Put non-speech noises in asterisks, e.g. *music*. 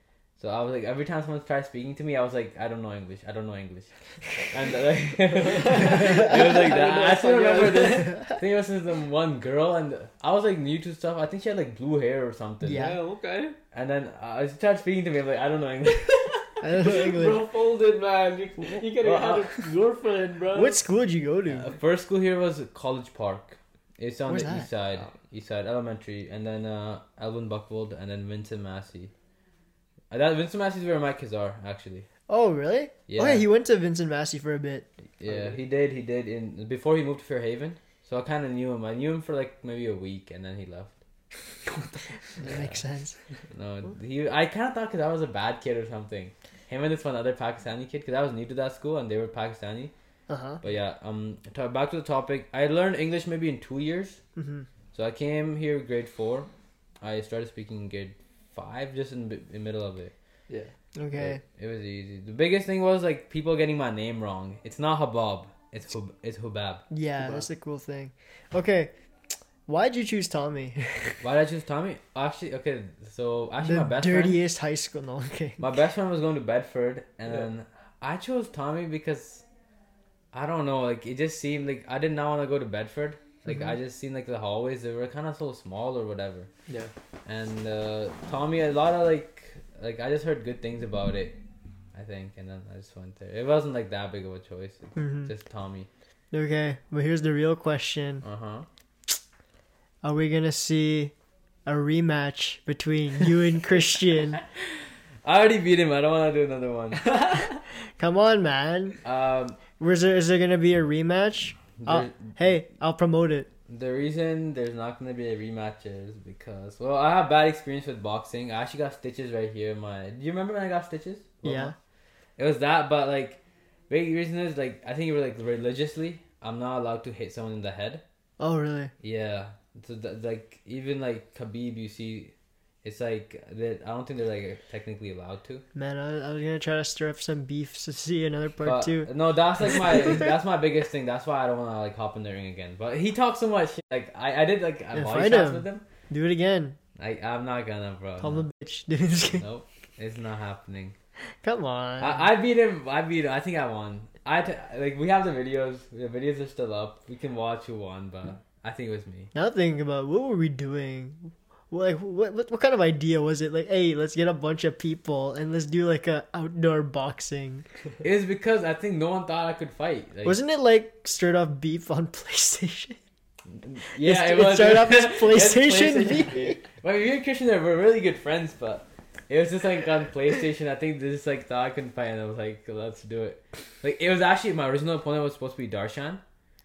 So I was like, every time someone tried speaking to me, I was like, I don't know English. I don't know English. And like, *laughs* it was like that. I, still remember this. I think it was this um, one girl, and I was like new to stuff. I think she had like blue hair or something. Yeah. *laughs* okay. *laughs* And then uh, she tried speaking to me. I'm like, I don't know English. I don't know English. Bro, folded man. You, you gotta Well, have a girlfriend, bro. uh, What school did you go Uh, to? first school here was College Park. It's on Where's the that? east side, Oh. east side elementary, and then uh, Alvin Buckwold, and then Vincent Massey. Uh, that Vincent Massey is where my kids are actually. Oh, really? Yeah, Oh, yeah, he went to Vincent Massey for a bit. yeah, he did. He did in before he moved to Fairhaven. So I kind of knew him. I knew him for like maybe a week, and then he left. That makes sense. No, he. I kind of thought 'cause I was a bad kid or something. Him and this one other Pakistani kid, because I was new to that school and they were Pakistani. Uh huh. But yeah, um, to, back to the topic. I learned English maybe in two years. hmm So I came here grade four. I started speaking in grade five, just in the in middle of it. Yeah. Okay. It, it was easy. The biggest thing was like people getting my name wrong. It's not Habab. It's Hub. It's Hubab. Yeah, Cool. that's the cool thing. Okay, why'd you choose Tommy? Why did I choose Tommy? Actually, okay. So *laughs* actually, the my best friend, dirtiest high school. *laughs* No, okay. my best friend was going to Bedford, and Yeah. then I chose Tommy because I don't know. Like it just seemed like I did not want to go to Bedford. Like Mm-hmm. I just seen like the hallways they were kind of so small or whatever. Yeah. and uh, Tommy a lot of like like I just heard good things about it, I think, and then I just went there. It wasn't like that big of a choice. It's Mhm. Just Tommy. Okay, but here's the real question: Uh huh. Are we gonna see a rematch *laughs* between you and Christian? I already beat him. I don't want to do another one. Come on, man. Um, Is there is there gonna be a rematch? Uh, there, hey, I'll promote it. the reason there's not gonna be a rematch is because well, I have bad experience with boxing. I actually got stitches right here. in My, do you remember when I got stitches? Yeah. It was that, but like, big reason is like I think it was like religiously. I'm not allowed to hit someone in the head. Oh, really? Yeah, so th- like even like Khabib, you see, it's like that. I don't think they're like technically allowed to. Man, I, I was gonna try to stir up some beef to see another part But- two. No, that's like *laughs* my that's my biggest thing. That's why I don't want to like hop in the ring again. But he talks so much. shit. Like I, I did like Yeah, a body fight shots him. with him. Do it again. Like I'm not gonna, bro. Call No. him a bitch. *laughs* dude. Nope, it's not happening. Come on. I, I beat him. I beat him. I think I won. I t- like we have the videos. The videos are still up. We can watch who won, but I think it was me. Now thinking about what were we doing? Like what, what what kind of idea was it? Like, hey, let's get a bunch of people and let's do like a outdoor boxing. It was because I think no one thought I could fight. Like, Wasn't it like straight off beef on *laughs* PlayStation? Yeah, It's- it, it was. started *laughs* off as It's PlayStation V. Well, me and Christian are- were really good friends, but it was just like on PlayStation. I think this is like thought I couldn't fight, and I was like, let's do it. Like it was actually my original opponent was supposed to be Darshan,